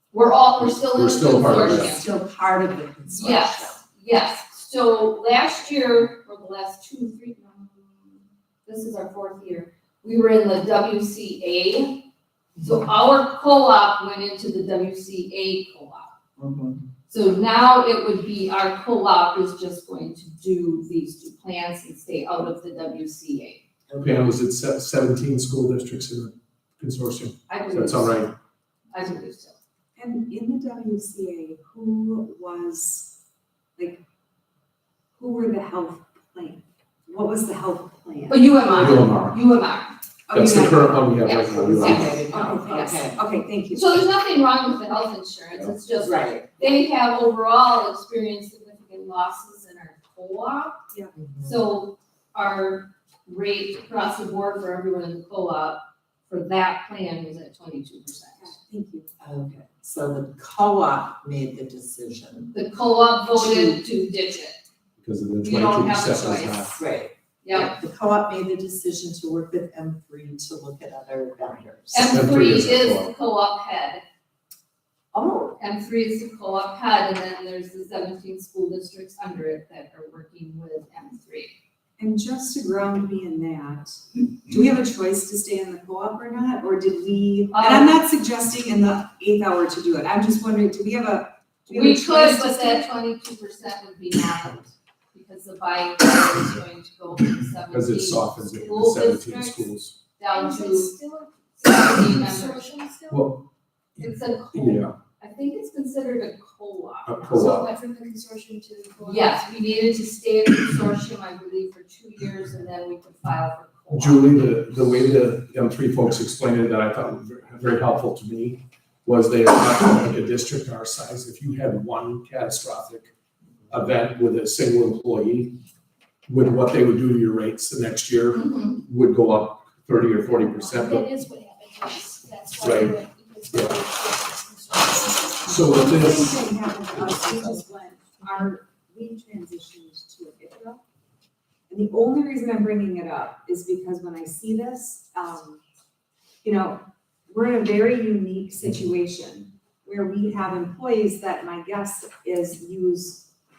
We're all, we're still in We're the still part of consortium. that. It's Still part of the consortium. Yes, yes, so last year, or the last two, three, no, this is our fourth year, we were in the WCA. Mm-hmm. So our co-op went into the WCA co-op. Mm-hmm. Mhm. So now it would be our co-op is just going to do these two plants and stay out of the WCA. Okay, I was at se- seventeen school districts in the consortium, I so believe that's so. all right. I believe so. And in the WCA, who was, like, who were the health plan? What was the health plan? But UMR, UMR. UMR. Oh, That's the yeah. current one we have right Yes, now. UMR. yes. Okay, Oh, okay. yes, okay, thank you. So there's nothing wrong with the health insurance, it's just Right. they have overall experienced significant losses in our co-op. Mm-hmm. So our rate across the board for everyone in the co-op for that plan was at twenty-two percent. Thank you. Okay, so the co-op made the decision. The co-op voted to ditch it. Because of the You don't twenty-two have a percent is choice. not. Right. Yep. The co-op made the decision to work with M three to look at other vendors. M Every three is is the the co-op head. Oh, M three is the co-op head, and then there's the seventeen school districts under it that are working with M three. And just to ground me in that, do we have a choice to stay in the co-op or not, or did we? And I'm Um, not suggesting in the eighth hour to do it, I'm just wondering, do we have a? do have a We could, choice to but stay? that twenty-two percent would be not, because the buy-in is going to go from Because seventeen it softens it in School seventeen districts. schools. down Is it to still a seventeen members. consortium still? Well, It's a co, yeah, Uh, I think it's considered a co-op. a So co-op. went from the consortium to the co-op? Yes, we needed to stay in consortium, I believe, for two years, and then we could file for co-op. Julie, the, the way the M three folks explained it that I thought was ver- very helpful to me was they, were talking like a district our size, if you had one catastrophic event with a single employee, with what they would do to your rates the next year Mhm. would go up thirty or forty percent, but That is what happened, yes, that's why. Right. we went with the consortium. So with this, Same thing happened to us, we just went, our, we transitioned to ICRA. And the only reason I'm bringing it up is because when I see this, um, you know, we're in a very unique situation where we have employees that my guess is use